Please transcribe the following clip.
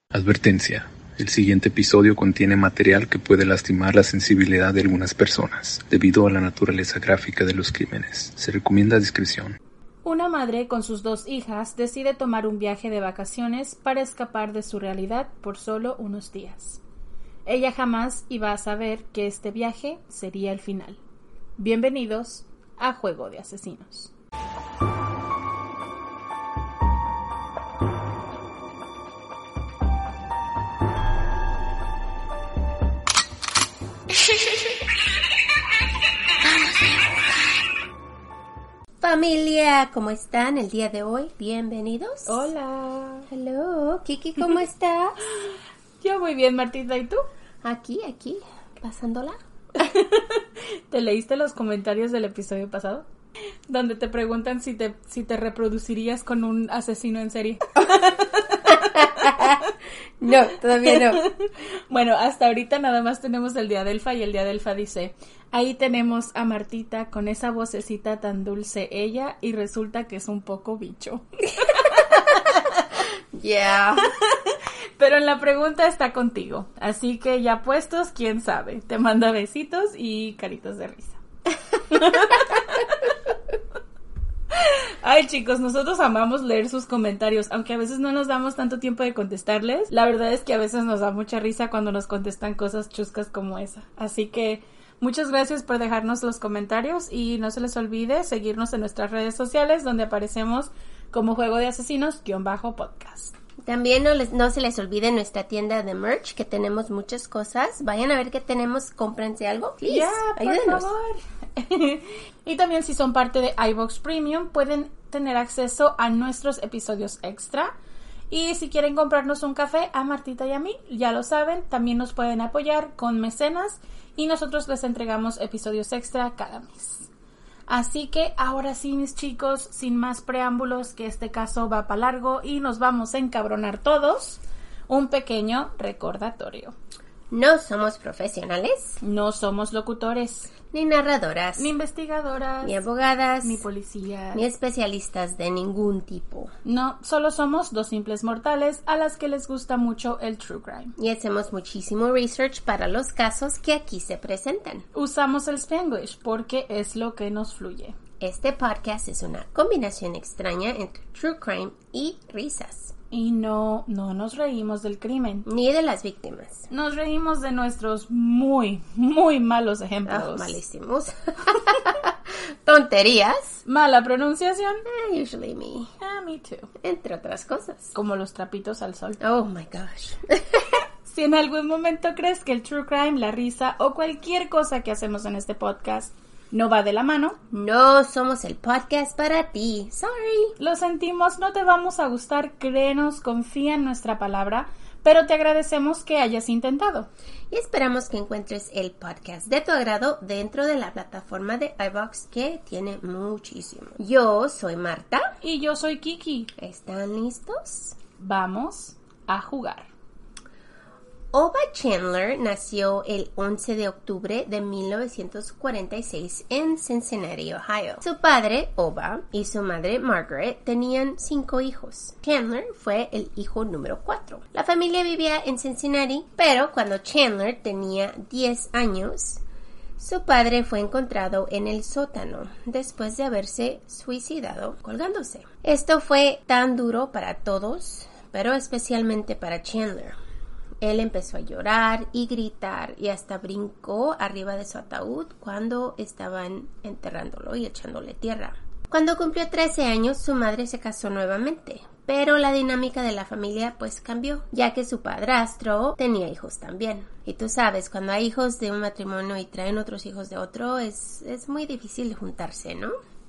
Advertencia. El siguiente episodio contiene material que puede lastimar la sensibilidad de algunas personas debido a la naturaleza gráfica de los crímenes. Se recomienda discreción. Una madre con sus dos hijas decide tomar un viaje de vacaciones para escapar de su realidad por solo unos días. Ella jamás iba a saber que este viaje sería el final. Bienvenidos a Juego de Asesinos. Familia, ¿cómo están el día de hoy? Bienvenidos. Hola. Hello, Kiki, ¿cómo estás? Yo muy bien, Martita, ¿y tú? Aquí, aquí, pasándola. ¿Te leíste los comentarios del episodio pasado? Donde te preguntan si te, si te reproducirías con un asesino en serie. no, todavía no. Bueno, hasta ahorita nada más tenemos el día del Fa y el día del Fa dice, ahí tenemos a Martita con esa vocecita tan dulce ella y resulta que es un poco bicho. Yeah. Pero en la pregunta está contigo, así que ya puestos, quién sabe. Te manda besitos y caritas de risa. Ay chicos, nosotros amamos leer sus comentarios, aunque a veces no nos damos tanto tiempo de contestarles. La verdad es que a veces nos da mucha risa cuando nos contestan cosas chuscas como esa. Así que muchas gracias por dejarnos los comentarios y no se les olvide seguirnos en nuestras redes sociales donde aparecemos como Juego de Asesinos-podcast. También no, les, no se les olvide nuestra tienda de merch, que tenemos muchas cosas. Vayan a ver qué tenemos, cómprense algo. Please, Ya, por ayúdenos. favor. y también si son parte de iVox Premium pueden tener acceso a nuestros episodios extra. Y si quieren comprarnos un café a Martita y a mí, ya lo saben, también nos pueden apoyar con mecenas y nosotros les entregamos episodios extra cada mes. Así que ahora sí, mis chicos, sin más preámbulos, que este caso va para largo y nos vamos a encabronar todos, un pequeño recordatorio. No somos profesionales, No somos locutores, ni narradoras, ni investigadoras, ni abogadas, ni policías. ni especialistas de ningún tipo. No, solo somos dos simples mortales a las que les gusta mucho el true crime. Y hacemos muchísimo research para los casos que aquí se presentan. Usamos el Spanglish porque es lo que nos fluye. Este podcast es una combinación extraña entre true crime y risas, Y no, no nos reímos del crimen. ni de las víctimas. Nos reímos de nuestros muy, muy malos Ah, ejemplos. malísimos. Tonterías. Mala pronunciación. Eh, usually me. Ah, me too. Entre otras cosas. Como los trapitos al sol. Oh my gosh. Si en algún momento crees que el true crime, la risa o cualquier cosa que hacemos en este podcast no va de la mano, No somos el podcast para ti. Sorry. lo sentimos, no te vamos a gustar, créenos, confía en nuestra palabra, pero te agradecemos que hayas intentado. Y esperamos que encuentres el podcast de tu agrado dentro de la plataforma de iBox que tiene muchísimo. Yo soy Marta. Y yo soy Kiki. ¿Están listos? Vamos a jugar. Oba Chandler nació el 11 de octubre de 1946 en Cincinnati, Ohio. Su padre, Oba, y su madre, Margaret, tenían cinco hijos. Chandler fue el hijo número cuatro. La familia vivía en Cincinnati, pero cuando Chandler tenía 10 años, su padre fue encontrado en el sótano después de haberse suicidado colgándose. Esto fue tan duro para todos, pero especialmente para Chandler. Él empezó a llorar y gritar y hasta brincó arriba de su ataúd cuando estaban enterrándolo y echándole tierra. Cuando cumplió 13 años, su madre se casó nuevamente, pero la dinámica de la familia pues cambió, ya que su padrastro tenía hijos también. Y tú sabes, cuando hay hijos de un matrimonio y traen otros hijos de otro, es, es muy difícil juntarse, ¿no?